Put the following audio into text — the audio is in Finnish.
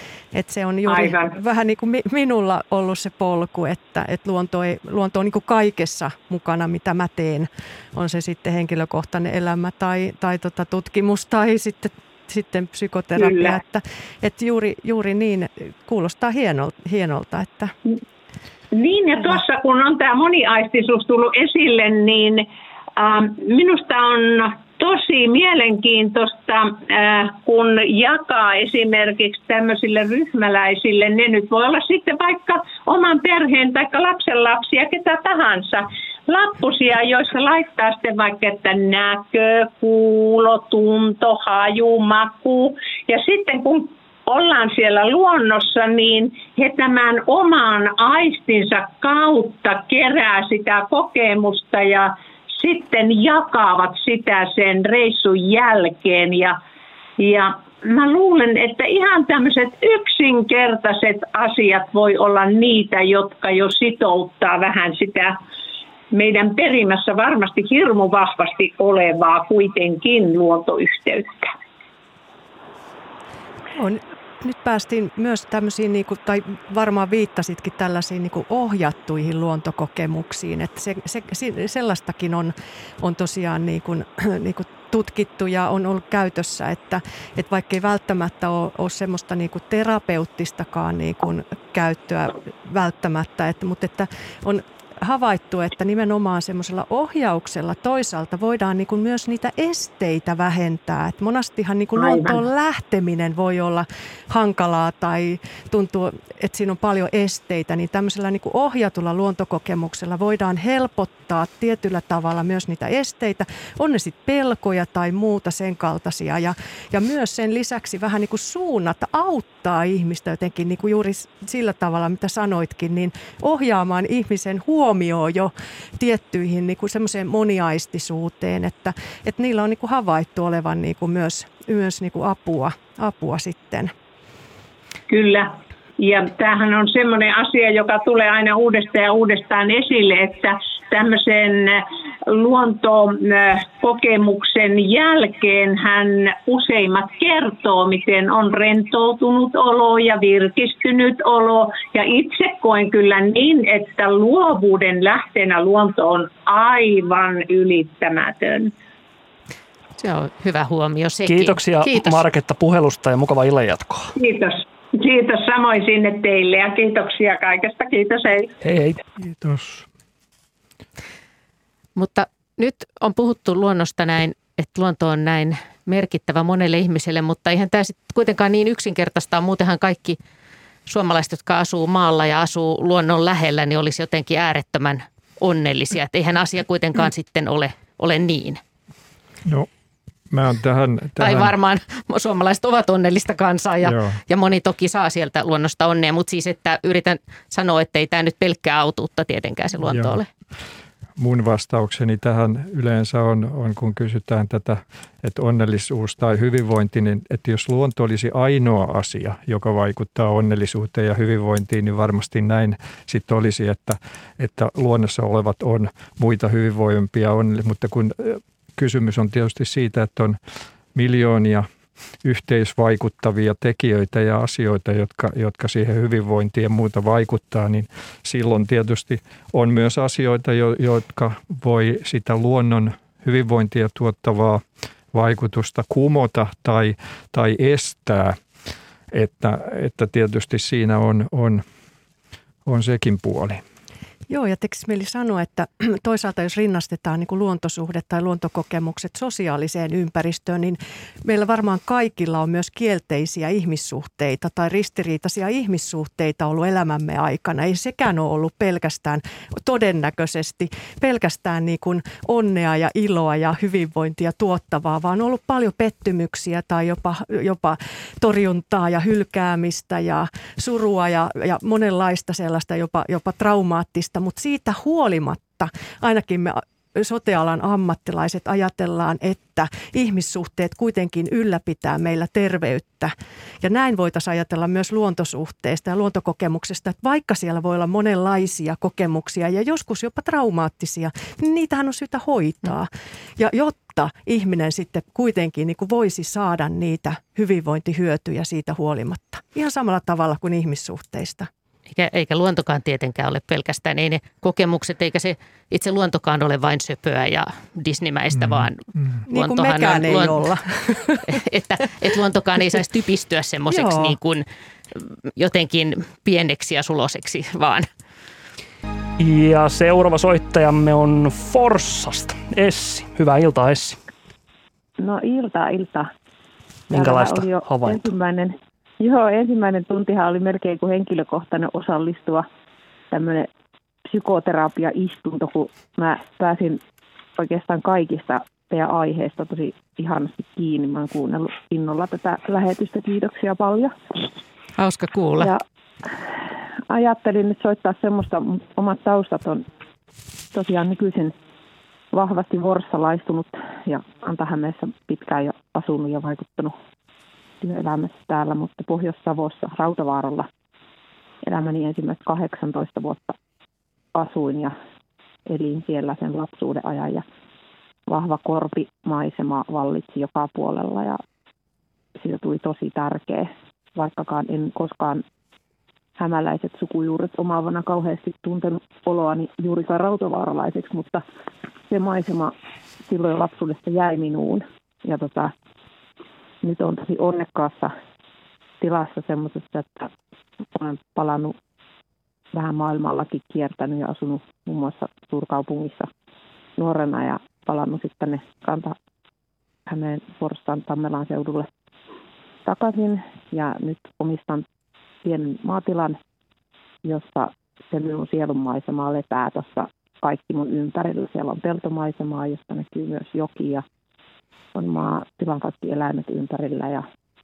että se on juuri Aivan. vähän niin kuin minulla ollut se polku, että, että luonto, ei, luonto on niin kuin kaikessa mukana, mitä mä teen, on se sitten henkilökohtainen elämä tai, tai tota tutkimus tai sitten sitten psykoterapia, että, että juuri, juuri niin. Kuulostaa hienolta, hienolta että niin, ja tuossa kun on tämä moniaistisuus tullut esille, niin äh, minusta on tosi mielenkiintoista, äh, kun jakaa esimerkiksi tämmöisille ryhmäläisille, ne nyt voi olla sitten vaikka oman perheen tai lapsenlapsia, ketä tahansa, lappusia, joissa laittaa sitten vaikka, että näkö, kuulo, tunto, haju, maku. Ja sitten kun ollaan siellä luonnossa, niin he tämän oman aistinsa kautta kerää sitä kokemusta ja sitten jakavat sitä sen reissun jälkeen. Ja, ja mä luulen, että ihan tämmöiset yksinkertaiset asiat voi olla niitä, jotka jo sitouttaa vähän sitä meidän perimässä varmasti hirmu vahvasti olevaa kuitenkin luontoyhteyttä. On, nyt päästiin myös tämmöisiin, niin kuin, tai varmaan viittasitkin tällaisiin niin kuin ohjattuihin luontokokemuksiin. Että se, se, sellaistakin on, on tosiaan niin kuin, niin kuin tutkittu ja on ollut käytössä, että, että vaikka ei välttämättä ole, ole semmoista niin kuin terapeuttistakaan niin kuin käyttöä välttämättä, että, mutta että on havaittu, että nimenomaan semmoisella ohjauksella toisaalta voidaan niin kuin myös niitä esteitä vähentää. Et monastihan niin kuin luontoon lähteminen voi olla hankalaa tai tuntuu, että siinä on paljon esteitä, niin tämmöisellä niin kuin ohjatulla luontokokemuksella voidaan helpottaa tietyllä tavalla myös niitä esteitä. On ne sitten pelkoja tai muuta sen kaltaisia ja, ja myös sen lisäksi vähän niin kuin suunnata, auttaa ihmistä jotenkin niin kuin juuri sillä tavalla, mitä sanoitkin, niin ohjaamaan ihmisen huomioon jo tiettyihin niin kuin semmoiseen moniaistisuuteen, että, että niillä on niin kuin havaittu olevan niin kuin myös, myös niin kuin apua, apua sitten. Kyllä. Ja tämähän on semmoinen asia, joka tulee aina uudestaan ja uudestaan esille, että tämmöisen luontokokemuksen jälkeen hän useimmat kertoo, miten on rentoutunut olo ja virkistynyt olo. Ja itse koen kyllä niin, että luovuuden lähteenä luonto on aivan ylittämätön. Se on hyvä huomio sekin. Kiitoksia Kiitos. Marketta puhelusta ja mukava illan jatkoa. Kiitos. Kiitos samoin sinne teille ja kiitoksia kaikesta. Kiitos hei. Hei hei. Kiitos. Mutta nyt on puhuttu luonnosta näin, että luonto on näin merkittävä monelle ihmiselle, mutta eihän tämä sitten kuitenkaan niin yksinkertaista ole. Muutenhan kaikki suomalaiset, jotka asuu maalla ja asuu luonnon lähellä, niin olisi jotenkin äärettömän onnellisia. Että eihän asia kuitenkaan sitten ole, ole niin. No, mä oon tähän, tähän... Tai varmaan suomalaiset ovat onnellista kansaa ja, ja moni toki saa sieltä luonnosta onnea, mutta siis että yritän sanoa, että ei tämä nyt pelkkää autuutta tietenkään se luonto Joo. ole mun vastaukseni tähän yleensä on, on, kun kysytään tätä, että onnellisuus tai hyvinvointi, niin että jos luonto olisi ainoa asia, joka vaikuttaa onnellisuuteen ja hyvinvointiin, niin varmasti näin sitten olisi, että, että luonnossa olevat on muita hyvinvoimpia onnellisia. Mutta kun kysymys on tietysti siitä, että on miljoonia – yhteisvaikuttavia tekijöitä ja asioita, jotka, jotka siihen hyvinvointiin ja muuta vaikuttaa, niin silloin tietysti on myös asioita, jotka voi sitä luonnon hyvinvointia tuottavaa vaikutusta kumota tai, tai estää. Että, että tietysti siinä on, on, on sekin puoli. Joo, ja tekisi mieli sanoa, että toisaalta jos rinnastetaan niin kuin luontosuhde tai luontokokemukset sosiaaliseen ympäristöön, niin meillä varmaan kaikilla on myös kielteisiä ihmissuhteita tai ristiriitaisia ihmissuhteita ollut elämämme aikana. Ei sekään ole ollut pelkästään todennäköisesti pelkästään niin kuin onnea ja iloa ja hyvinvointia tuottavaa, vaan on ollut paljon pettymyksiä tai jopa, jopa torjuntaa ja hylkäämistä ja surua ja, ja monenlaista sellaista jopa, jopa traumaattista mutta siitä huolimatta ainakin me sotealan ammattilaiset ajatellaan, että ihmissuhteet kuitenkin ylläpitää meillä terveyttä. Ja näin voitaisiin ajatella myös luontosuhteista ja luontokokemuksesta, että vaikka siellä voi olla monenlaisia kokemuksia ja joskus jopa traumaattisia, niin niitähän on syytä hoitaa. Ja jotta ihminen sitten kuitenkin niin kuin voisi saada niitä hyvinvointihyötyjä siitä huolimatta. Ihan samalla tavalla kuin ihmissuhteista. Eikä, eikä luontokaan tietenkään ole pelkästään, ei ne kokemukset eikä se itse luontokaan ole vain söpöä ja disnimäistä, mm, vaan mm. luontohan niin on, ei luon... olla. että, että luontokaan ei saisi typistyä semmoiseksi niin kuin jotenkin pieneksi ja suloseksi, vaan ja seuraava soittajamme on Forssasta. Essi. Hyvää iltaa, Essi. No iltaa, iltaa. Minkälaista havaintoa? Ensimmäinen Joo, ensimmäinen tuntihan oli melkein kuin henkilökohtainen osallistuva tämmöinen psykoterapia-istunto, kun mä pääsin oikeastaan kaikista teidän aiheesta tosi ihanasti kiinni. Mä oon kuunnellut innolla tätä lähetystä. Kiitoksia paljon. Hauska kuulla. Ja ajattelin nyt soittaa semmoista, omat taustat on tosiaan nykyisin vahvasti vorssalaistunut ja on tähän meissä pitkään jo asunut ja vaikuttanut työelämässä täällä, mutta Pohjois-Savossa Rautavaaralla elämäni ensimmäistä 18 vuotta asuin ja elin siellä sen lapsuuden ajan ja vahva korpimaisema vallitsi joka puolella ja siitä tuli tosi tärkeä, vaikkakaan en koskaan hämäläiset sukujuuret omaavana kauheasti tuntenut oloani juurikaan rautavaaralaiseksi, mutta se maisema silloin lapsuudesta jäi minuun. Ja tota, nyt on tosi onnekkaassa tilassa semmoisessa, että olen palannut vähän maailmallakin kiertänyt ja asunut muun muassa suurkaupungissa nuorena ja palannut sitten tänne kanta Hämeen Forstan Tammelan seudulle takaisin. Ja nyt omistan pienen maatilan, jossa se minun sielunmaisemaa lepää tuossa kaikki mun ympärillä. Siellä on peltomaisemaa, josta näkyy myös joki ja on maatilan kaikki eläimet ympärillä ja,